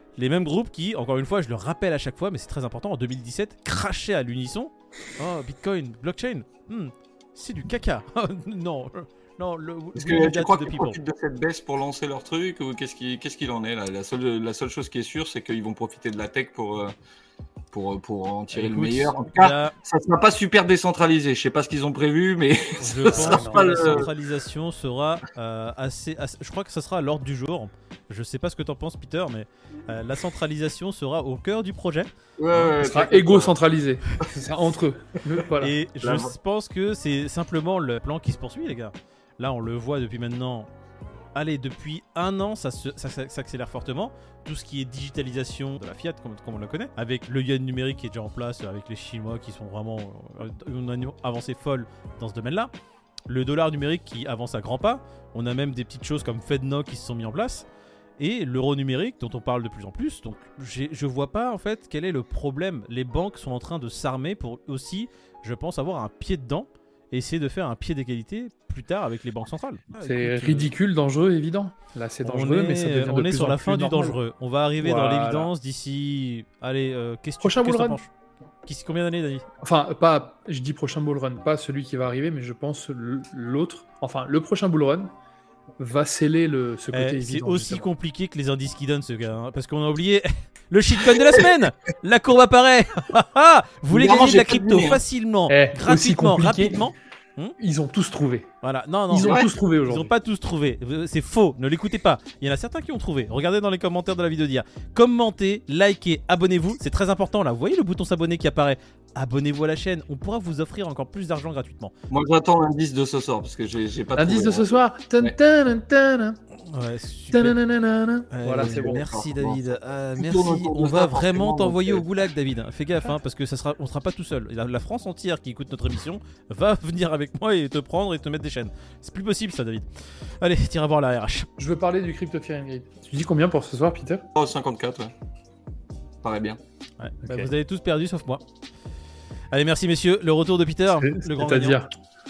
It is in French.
Les mêmes groupes qui, encore une fois, je le rappelle à chaque fois, mais c'est très important, en 2017, crachaient à l'unisson Oh, Bitcoin, blockchain, hmm, c'est du caca. non, euh, non, le. Est-ce we que tu need that crois to the qu'ils people. profitent de cette baisse pour lancer leur truc ou qu'est-ce qui- qu'est-ce qu'il en est là la seule, la seule chose qui est sûre, c'est qu'ils vont profiter de la tech pour, euh, pour, pour en tirer Écoute, le meilleur. En tout il y cas, a- ça sera pas super décentralisé. Je sais pas ce qu'ils ont prévu, mais Je Ça pense sera que pas la le- centralisation sera euh, assez, assez- Je crois que ça sera à l'ordre du jour. Je sais pas ce que t'en penses, Peter, mais euh, la centralisation sera au cœur du projet. Ce ouais, sera égo-centralisé. Ce sera entre eux. Voilà. Et je La- pense que c'est simplement le plan qui se poursuit, les gars. Là, on le voit depuis maintenant. Allez, depuis un an, ça se- ça s'ac- s'accélère fortement. Tout ce qui est digitalisation de la Fiat, comme, comme on la connaît, avec le yuan numérique qui est déjà en place, avec les Chinois qui sont vraiment. euh, On a une avancée folle dans ce domaine-là. Le dollar numérique qui avance à grands pas. On a même des petites choses comme FedNow qui se sont mis en place. Et l'euro numérique dont on parle de plus en plus. Donc, j'ai- je vois pas en fait quel est le problème. Les banques sont en train de s'armer pour aussi je pense avoir un pied dedans et essayer de faire un pied d'égalité plus tard avec les banques centrales. C'est ridicule, dangereux, évident. Là, c'est On dangereux, est, mais ça devient de on est plus sur en la plus fin du normal. dangereux. On va arriver dans Voilà. l'évidence d'ici. Allez, euh, qu'est-ce que Prochain qu'est-ce que t'en bullrun. penses Qu'est-ce- Combien d'années, Dani Enfin, pas, je dis prochain bull run, pas celui qui va arriver, mais je pense l- l'autre. Enfin, le prochain bull run va sceller le, ce côté Eh, C'est évident, aussi justement. compliqué que les indices qu'il donne, ce gars. hein, parce qu'on a oublié le shitcoin de la semaine La courbe apparaît Ah, Vous voulez Non, gagner de j'ai la pas de crypto lumière. facilement, Eh, aussi gratuitement, compliqué. rapidement Ils ont tous trouvé. Voilà, non, non. Ils ont ouais. tous trouvé Ils aujourd'hui. n'ont pas tous trouvé. Euh, C'est faux. Ne l'écoutez pas. Il y en a certains qui ont trouvé. Regardez dans les commentaires de la vidéo d'hier. Commentez, likez, abonnez-vous. C'est très important là. Vous voyez le bouton s'abonner qui apparaît abonnez-vous à la chaîne. On pourra vous offrir encore plus d'argent gratuitement. Moi, j'attends l'indice de ce soir parce que j'ai j'ai pas Indice de trouvé, ce soir. Tan, Ouais. tan, tan, Ouais, super. tan, tan, tan, tan. Ouais, Voilà, ouais, c'est bon. Merci Franchement, David. Ah, tout merci. tourne autour de On ça, va vraiment forcément, t'envoyer donc, euh, au goulag, David. Fais gaffe, hein, parce que ça sera, on sera pas tout seul. La, la France entière qui écoute notre émission va venir avec moi et te prendre et te mettre des chaînes. C'est plus possible ça, David. Allez, tire à voir la RH. Je veux parler du Crypto Fahrenheit. Tu dis combien pour ce soir, Peter Oh, 54, ouais. Paraît bien. Ouais. Bah, Ok. vous avez tous perdu sauf moi. Allez, merci messieurs. Le retour de Peter, le grand gagnant. C'est-à-dire,